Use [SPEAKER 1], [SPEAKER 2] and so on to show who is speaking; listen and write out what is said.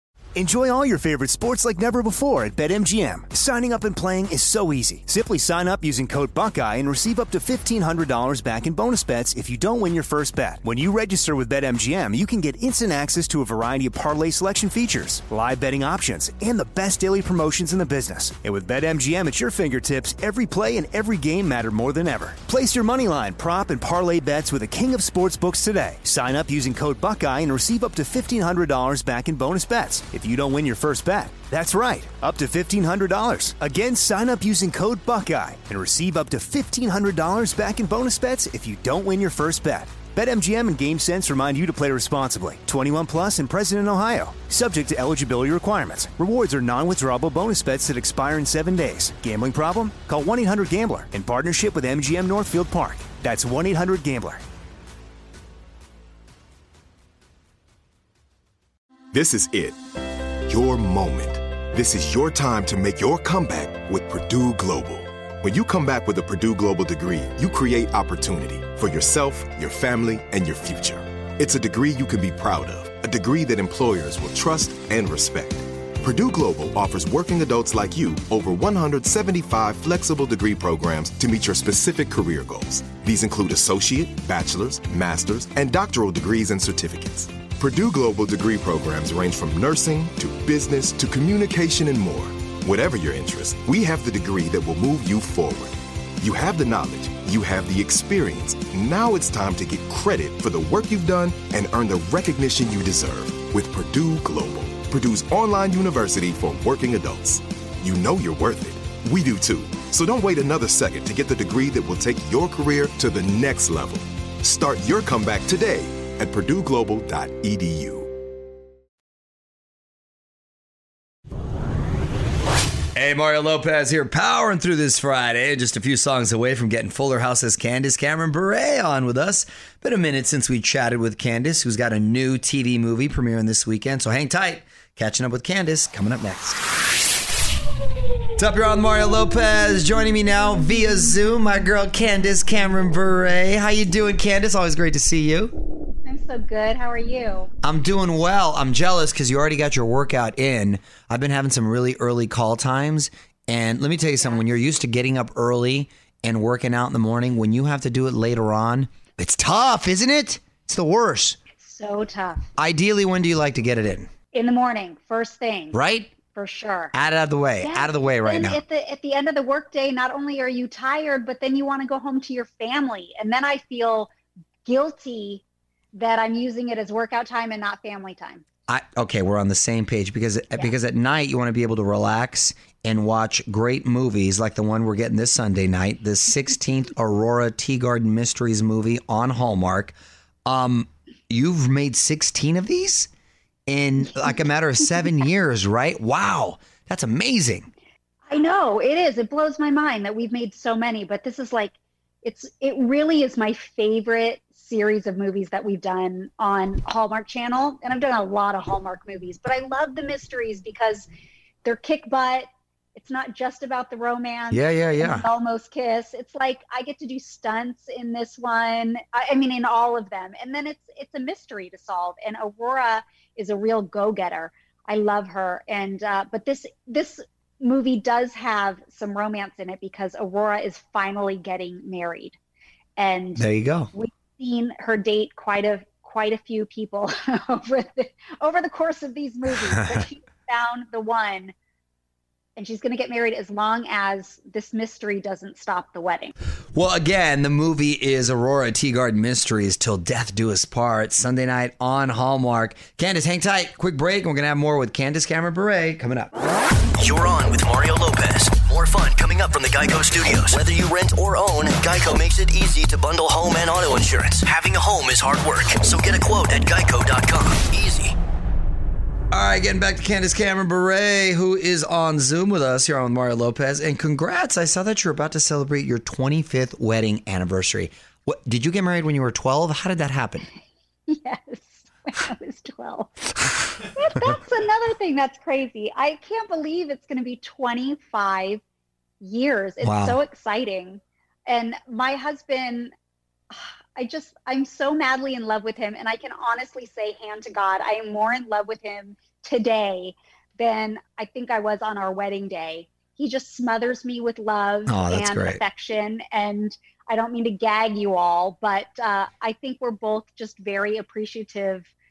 [SPEAKER 1] Enjoy all your favorite sports like never before at BetMGM. Signing up and playing is so easy. Simply sign up using code Buckeye and receive up to $1,500 back in bonus bets if you don't win your first bet. When you register with BetMGM, you can get instant access to a variety of parlay selection features, live betting options, and the best daily promotions in the business. And with BetMGM at your fingertips, every play and every game matter more than ever. Place your moneyline, prop, and parlay bets with the king of sportsbooks today. Sign up using code Buckeye and receive up to $1,500 back in bonus bets if you don't win your first bet. That's right, up to $1,500. Again, sign up using code Buckeye and receive up to $1,500 back in bonus bets if you don't win your first bet. BetMGM and GameSense remind you to play responsibly. 21 plus and present in Ohio. Subject to eligibility requirements. Rewards are non-withdrawable bonus bets that expire in seven days. Gambling problem? Call 1-800-GAMBLER in partnership with MGM Northfield Park. That's 1-800-GAMBLER.
[SPEAKER 2] This is it. Your moment. This is your time to make your comeback with Purdue Global. When you come back with a Purdue Global degree, you create opportunity for yourself, your family, and your future. It's a degree you can be proud of, a degree that employers will trust and respect. Purdue Global offers working adults like you over 175 flexible degree programs to meet your specific career goals. These include associate, bachelor's, master's, and doctoral degrees and certificates. Purdue Global degree programs range from nursing to business to communication and more. Whatever your interest, we have the degree that will move you forward. You have the knowledge, you have the experience. Now it's time to get credit for the work you've done and earn the recognition you deserve with Purdue Global, Purdue's online university for working adults. You know you're worth it. We do too. So don't wait another second to get the degree that will take your career to the next level. Start your comeback today at purdueglobal.edu.
[SPEAKER 3] Hey, Mario Lopez here, powering through this Friday. Just a few songs away from getting Fuller House's Candace Cameron Bure on with us. Been a minute since we chatted with Candace, who's got a new TV movie premiering this weekend. So hang tight. Catching up with Candace coming up next. What's up, on Mario Lopez. Joining me now via Zoom, my girl Candace Cameron Bure. How you doing, Candace? Always great to see you.
[SPEAKER 4] So good. How are you?
[SPEAKER 3] I'm doing well. I'm jealous because you already got your workout in. I've been having some really early call times. And let me tell you something when you're used to getting up early and working out in the morning, when you have to do it later on, it's tough, isn't it? It's the worst.
[SPEAKER 4] It's so tough.
[SPEAKER 3] Ideally, when do you like to get it in?
[SPEAKER 4] In the morning, first thing.
[SPEAKER 3] Right?
[SPEAKER 4] For sure.
[SPEAKER 3] Out of the way.
[SPEAKER 4] Yeah.
[SPEAKER 3] Out of the way right
[SPEAKER 4] then
[SPEAKER 3] now.
[SPEAKER 4] At the at the end of the workday, not only are you tired, but then you want to go home to your family, and then I feel guilty that I'm using it as workout time and not family time.
[SPEAKER 3] I, okay, we're on the same page because because at night you want to be able to relax and watch great movies like the one we're getting this Sunday night, the 16th Aurora Tea Garden Mysteries movie on Hallmark. Um, you've made 16 of these in like a matter of seven years, right? Wow, that's amazing.
[SPEAKER 4] I know it is. It blows my mind that we've made so many, but this is like, it's it really is my favorite series of movies that we've done on Hallmark Channel, and I've done a lot of Hallmark movies, but I love the mysteries because they're kick butt. It's not just about the romance.
[SPEAKER 3] Yeah, yeah, yeah.
[SPEAKER 4] almost kiss. It's like I get to do stunts in this one. I, I mean, in all of them, and then it's it's a mystery to solve. And Aurora is a real go getter. I love her, and uh, but this this movie does have some romance in it because Aurora is finally getting married, and
[SPEAKER 3] There you go.
[SPEAKER 4] we've seen her date quite a quite a few people over the over the course of these movies. But she found the one, and she's going to get married as long as this mystery doesn't stop the wedding.
[SPEAKER 3] Well, again, the movie is Aurora Tea Garden Mysteries Till Death Do Us Part, Sunday night on Hallmark. Candace, hang tight. Quick break, and we're going to have more with Candace Cameron Bure coming up.
[SPEAKER 5] You're on with Mario Lopez. More fun coming up from the Geico Studios. Whether you rent or own, Geico makes it easy to bundle home and auto insurance. Having a home is hard work, so get a quote at geico.com. Easy.
[SPEAKER 3] All right, getting back to Candace Cameron Bure, who is on Zoom with us here on with Mario Lopez. And congrats, I saw that you're about to celebrate your 25th wedding anniversary. What Did you get married when you were 12? How did that happen?
[SPEAKER 4] Yes, when I was 12. That's another thing that's crazy. I can't believe it's going to be 25 years. It's
[SPEAKER 3] Wow.
[SPEAKER 4] so exciting. And my husband, I just, I'm so madly in love with him. And I can honestly say, hand to God, I am more in love with him today than I think I was on our wedding day. He just smothers me with love
[SPEAKER 3] Oh,
[SPEAKER 4] and
[SPEAKER 3] great.
[SPEAKER 4] affection. And I don't mean to gag you all, but uh, I think we're both just very appreciative